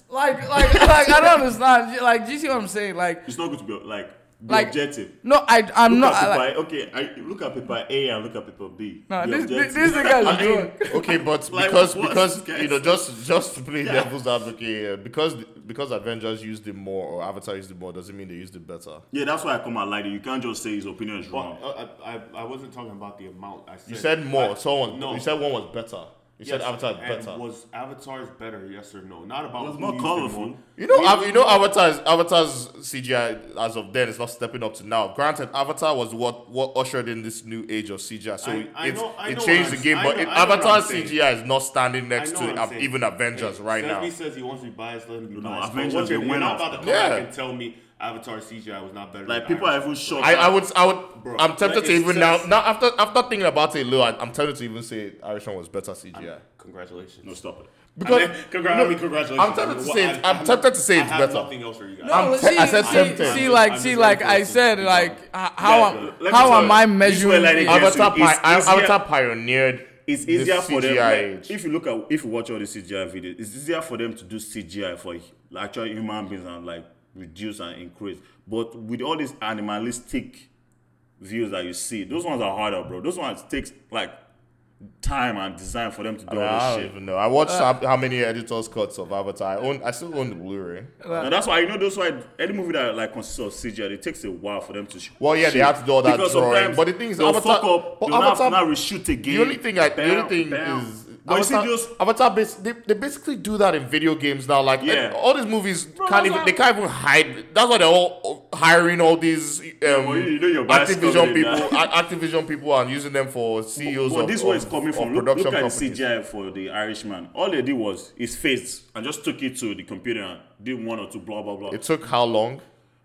Like, like, like I don't understand. Like, do you see what I'm saying? Like, It's not good to be like be like objective. No, I, I'm Look not. at I, paper like, A, okay, I, look at paper A and look at paper B. nah, Be this, objective. this, this nigga is I mean, drunk. okay, but Like, because what? because Guys. you know just just to play devil's advocate here, because because Avengers used it more or Avatar used it more doesn't mean they used it better. yeah, that's why I come out like that. You can't just say his opinion is But, wrong. uh, I, I, I wasn't talking about the amount. I said, You said more. I- someone No. you said one was better. You said Yes, Avatar is and better. Was Avatar's better? Yes or no? Not about. It was who more used it colourful. more. you know, Av- you know, Avatar's Avatar's CGI as of then is not stepping up to now. Granted, Avatar was what what ushered in this new age of CGI, so I- it, I it's- know- I it know changed what the I'm- game. I But know- it, I know what I'm Avatar's saying. CGI is not standing I next know to what I'm Av- saying. even Avengers Hey, right Seth now. Lee says he wants to be biased. Let him be No, biased. Avengers, But what they you're, you're went not after about to come them. back Yeah. and tell me Avatar CGI was not better. Like than people are Iron even Man. shocked. I, I would I would Bro, I'm tempted like to it even now says- now after after thinking about it a little I, am tempted to even say Irishman was better CGI Congratulations. no, stop it. because I mean, congra- I mean, congratulations. I'm tempted I mean, to what- say it- I'm tempted to say I it's have better. Nothing else for you guys. I'm No, te- I see, said see, tempted. see, like, I'm see, just like very I said, close to like the h- how Let am me how tell am I you, this way, measuring? like, it? Yeah, so Avatar, it's pi- easier- Avatar pioneered It's the easier for them. CGI Like, age. if you look at, if you watch all the CGI videos, it's easier for them to do CGI for like, actual human beings and like reduce and increase. But with all these animalistic views that you see, those ones are harder, bro. Those ones takes like time and design for them to do all I this don't shit. even know. I watched Uh. how, how many editors cuts of Avatar. I own. I still own the Blu-ray. Now, that's why you know that's why any movie that like consists of CGI, it takes a while for them to. Sh- Well, yeah, they shoot. have to do all that Because drawing, sometimes but the thing is, they'll Avatar- fuck up. but They'll have to Avatar- now reshoot again. The only thing I, the Bam, only thing bam. is But you see Avatar, those- Avatar bas- they, they basically do that in video games now. Like Yeah. and all these movies that's can't even why- they can't even hide. That's why they're all hiring all these um, well, you- you know your bias Activision coming in people, now. A- Activision people, and using them for CEOs But of, this one is of- coming of from look, look production at the companies. CGI for the Irishman. All they did was his face and just took it to the computer and did one or two blah blah blah. It took how long?